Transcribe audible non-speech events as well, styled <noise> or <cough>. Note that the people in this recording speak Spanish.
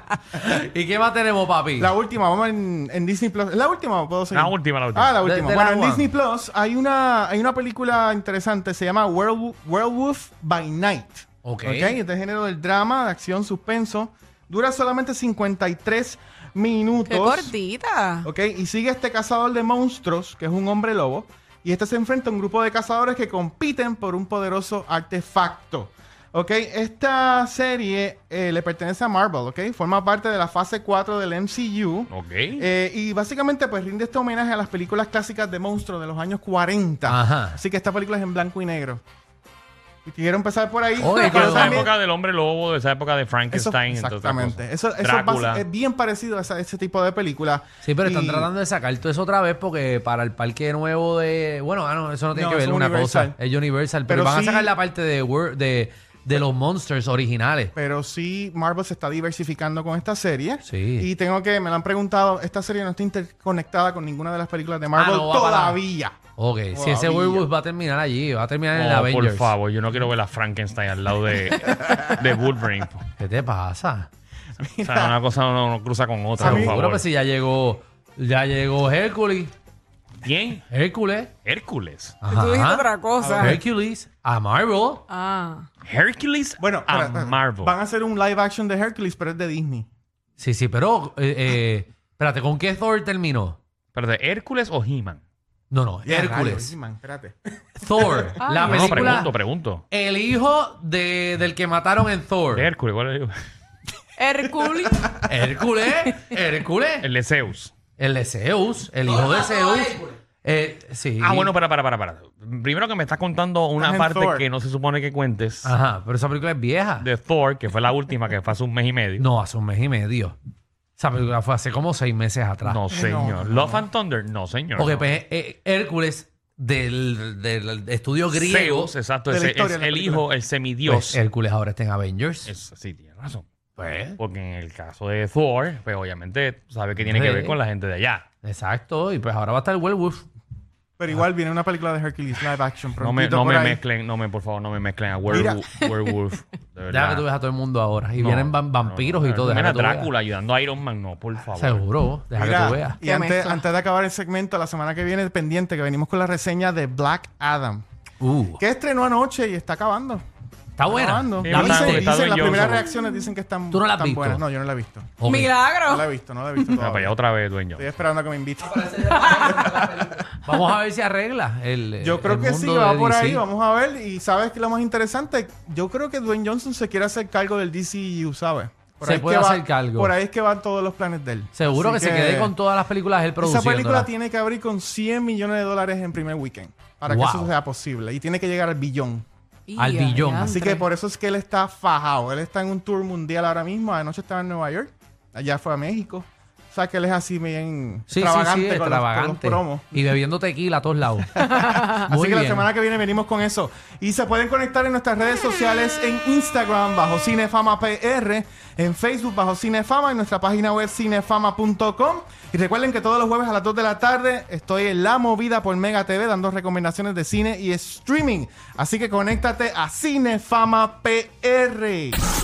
¿Y qué más tenemos, papi? La última, vamos en, en Disney Plus. ¿La última o puedo seguir? La última, la última. Ah, la De- última. de bueno, la en one. Disney Plus hay una, hay una película interesante, se llama Werewolf, Werewolf by Night. Ok. Es de género del drama, de acción, suspenso. Dura solamente 53 minutos. Qué cortita. Ok, y sigue este cazador de monstruos, que es un hombre lobo. Y este se enfrenta a un grupo de cazadores que compiten por un poderoso artefacto. Ok, esta serie eh, le pertenece a Marvel, ok. Forma parte de la fase 4 del MCU. Ok. Eh, y básicamente pues rinde este homenaje a las películas clásicas de monstruos de los años 40. Ajá. Así que esta película es en blanco y negro. Y quiero empezar por ahí. Oye, de esa también- época del hombre lobo, de esa época de Frankenstein. exactamente. Eso, eso es, bien parecido a esa- ese tipo de película. Sí, pero están tratando de sacar todo eso otra vez porque para el parque nuevo de... Bueno, ah, no, eso no tiene No, que ver una Universal. cosa. Es Universal. Pero, Pero van sí- a sacar la parte de, Wor- de, de los monsters originales. Pero sí, Marvel se está diversificando con esta serie. Sí. Y tengo que, me lo han preguntado, esta serie no está interconectada con ninguna de las películas de Marvel Ah, no, va para- Ok, si ese. Werewolf va a terminar allí, va a terminar en Oh, Avengers. por favor, yo no quiero ver a Frankenstein al lado de, <laughs> de Wolverine. ¿Qué te pasa? O sea, una cosa no, no cruza con otra, por favor. que si ya llegó, ya llegó Hércules. ¿Quién? Hércules. Hércules. Ajá. Tú dijiste otra cosa. Hércules a Marvel. Ah. Hercules Bueno, a espera. Marvel. van a hacer un live action de Hercules, pero es de Disney. Sí, sí, pero eh, eh, espérate, ¿con qué Thor terminó? ¿Espérate, Hércules o He-Man? No, no, Hércules. espérate. <laughs> Thor, Ay. la No, no, película. pregunto, pregunto. El hijo de, del que mataron en Thor. ¿Qué Hércules? ¿Cuál es? Hércules. Hércules, Hércules. El de Zeus. El de Zeus, el hijo de Zeus. Eh, sí. Ah, bueno, para, para, para, para. Primero que me estás contando una Estás en parte Thor. que no se supone que cuentes Ajá, pero esa película es vieja. de Thor, que fue la última, que fue hace un mes y medio. No, hace un mes y medio. Esa película fue hace como seis meses atrás. No, señor. no, Love and Thunder, no, señor. Porque no. pues, eh, Hércules del, del estudio griego. Zeus, exacto. De la ese historia es de la el película. hijo, el semidios. Pues, Hércules ahora está en Avengers. Es- sí, tienes razón. Pues, Porque en el caso de Thor, pues obviamente sabe que tiene que Sí. ver con la gente de allá. exacto. Y pues ahora va a estar el Werewolf. Pero igual viene una película de Hercules live action. No me, no por me ahí. mezclen, no me, por favor, no me mezclen a. Werewolf. werewolf de que tú ves a todo el mundo ahora. Y No, vienen van- vampiros no, y todo. Mira. Drácula ayudando a Iron Man, no, por favor. Seguro. Deja que tú veas. y antes, antes de acabar el segmento, la semana que viene pendiente, que venimos con la reseña de Black Adam, Uh, que estrenó anoche y está acabando. Está buena. Dicen, las primeras reacciones dicen que están, ¿Tú no la has están visto? buenas. No, yo no la he visto. Ok. No Milagro. la he visto, no la he visto Ah, para allá todavía. otra vez, dueño. Estoy esperando a que me invite. <laughs> Vamos a ver si arregla el Yo creo el que sí, mundo va de por DC. ahí, vamos a ver. Y sabes que lo más interesante, yo creo que Dwayne Johnson se quiere hacer cargo del DCU, ¿sabes? Por Se ahí es puede que va- hacer cargo. Por ahí es que van todos los planes de él. Seguro Así que, se quede con todas las películas él Esa produciendo. película tiene que abrir con 100 millones de dólares en primer weekend para Wow. que eso sea posible. Y tiene que llegar al billón. Al billón. Así que por eso es que él está fajado. Él está en un tour mundial ahora mismo. Anoche estaba en Nueva York. Allá fue a México. O sea que él es así bien Sí, sí, extravagante, sí, con, los- con los promos. y bebiendo tequila a todos lados. <laughs> Así que la semana que viene venimos con eso. Y se pueden conectar en nuestras redes sociales en Instagram bajo Cinefama PR, en Facebook bajo Cinefama, en nuestra página web cinefama.com. Y recuerden que todos los jueves a las 2 de la tarde estoy en La Movida por Mega TV dando recomendaciones de cine y streaming. Así que conéctate a Cinefama PR.